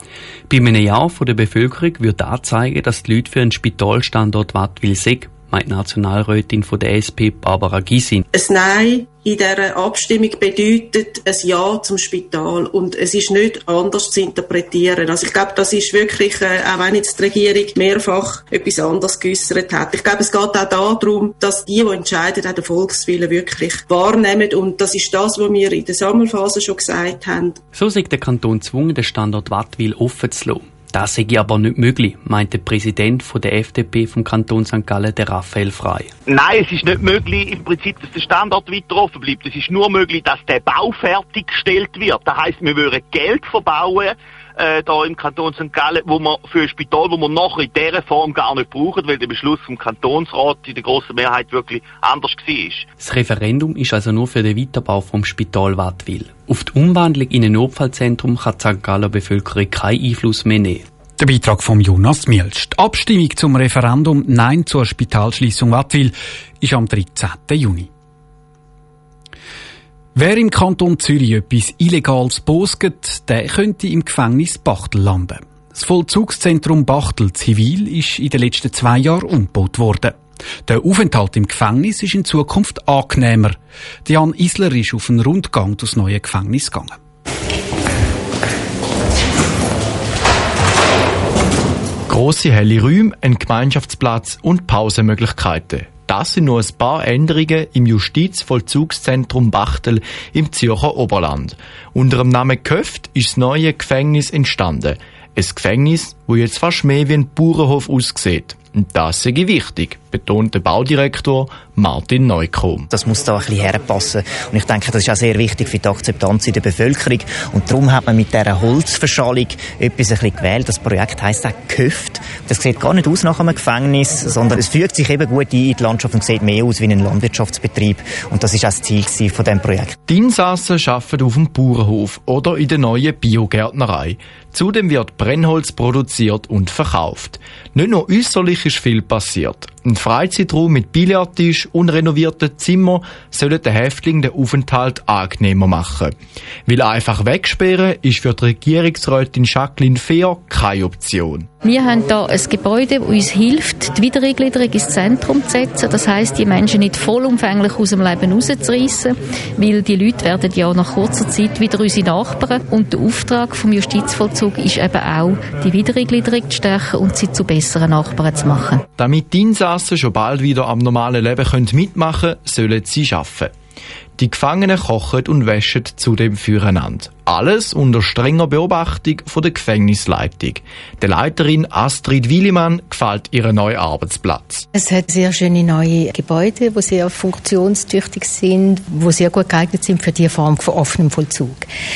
Bei einem Ja von der Bevölkerung wird anzeigen, dass die Leute für einen Spitalstandort Wattwil sind meint Nationalrätin von der SP Barbara Gysin. Ein Nein in dieser Abstimmung bedeutet ein Ja zum Spital und es ist nicht anders zu interpretieren. Also ich glaube, das ist wirklich, äh, auch wenn jetzt die Regierung mehrfach etwas anderes geäussert hat. Ich glaube, es geht auch darum, dass die, die entscheiden, auch den Volkswillen wirklich wahrnehmen und das ist das, was wir in der Sammelphase schon gesagt haben. So sagt der Kanton gezwungen, den Standort Wattwil offen zu lassen. Das sei aber nicht möglich, meint der Präsident von der FDP vom Kanton St. Gallen, der Raphael Frey. Nein, es ist nicht möglich im Prinzip, dass der Standort weiter offen bleibt. Es ist nur möglich, dass der Bau fertiggestellt wird. Das heißt, wir würden Geld verbauen, äh, da im Kanton St. Gallen, wo man für ein Spital, wo man nachher in dieser Form gar nicht braucht, weil der Beschluss vom Kantonsrat in der grossen Mehrheit wirklich anders war. Das Referendum ist also nur für den Weiterbau vom Spital Wattwil. Auf die Umwandlung in ein Notfallzentrum kann die St. Galler Bevölkerung keinen Einfluss mehr nehmen. Der Beitrag von Jonas Mielsch. Die Abstimmung zum Referendum Nein zur Spitalschließung Wattwil ist am 13. Juni. Wer im Kanton Zürich etwas Illegales bosget, der könnte im Gefängnis Bachtel landen. Das Vollzugszentrum Bachtel Zivil ist in den letzten zwei Jahren umgebaut worden. Der Aufenthalt im Gefängnis ist in Zukunft angenehmer. Jan Isler ist auf einen Rundgang durchs neue Gefängnis gegangen. Grosse helle Räume, ein Gemeinschaftsplatz und Pausemöglichkeiten. Das sind nur ein paar Änderungen im Justizvollzugszentrum Bachtel im Zürcher Oberland. Unter dem Namen Köft ist das neue Gefängnis entstanden. Ein Gefängnis, wo jetzt fast mehr wie ein Bauernhof aussieht. Und das sei wichtig, betont der Baudirektor Martin Neukomm. Das muss da ein bisschen herpassen. Und ich denke, das ist auch sehr wichtig für die Akzeptanz in der Bevölkerung. Und darum hat man mit dieser Holzverschallung etwas ein bisschen gewählt. Das Projekt heisst auch Köft. Das sieht gar nicht aus nach einem Gefängnis, sondern es fügt sich eben gut ein in die Landschaft und sieht mehr aus wie ein Landwirtschaftsbetrieb. Und das ist auch das Ziel von diesem Projekt. Die Insassen arbeiten auf dem Bauernhof oder in der neuen Biogärtnerei. Zudem wird Brennholz produziert und verkauft. Nicht nur äußerlich ist viel passiert. Ein Freizeitraum mit Billardtisch und renovierten Zimmer sollen den Häftlingen den Aufenthalt angenehmer machen. Weil einfach wegsperren ist für die Regierungsrätin Jacqueline Fehr keine Option. Wir haben hier ein Gebäude, das uns hilft, die Wiedereingliederung ins Zentrum zu setzen. Das heisst, die Menschen nicht vollumfänglich aus dem Leben rauszureissen, weil die Leute werden ja nach kurzer Zeit wieder unsere Nachbarn. Und der Auftrag vom Justizvollzug ist eben auch, die Wiedereingliederung zu stärken und sie zu besseren Nachbarn zu machen. Damit die Insassen schon bald wieder am normalen Leben mitmachen können, sollen sie arbeiten. Die Gefangenen kochen und waschen zudem füreinander. Alles unter strenger Beobachtung von der Gefängnisleitung. Der Leiterin Astrid Willimann gefällt ihr neuer Arbeitsplatz. Es hat sehr schöne neue Gebäude, die sehr funktionstüchtig sind, die sehr gut geeignet sind für die Form von offenem Vollzug.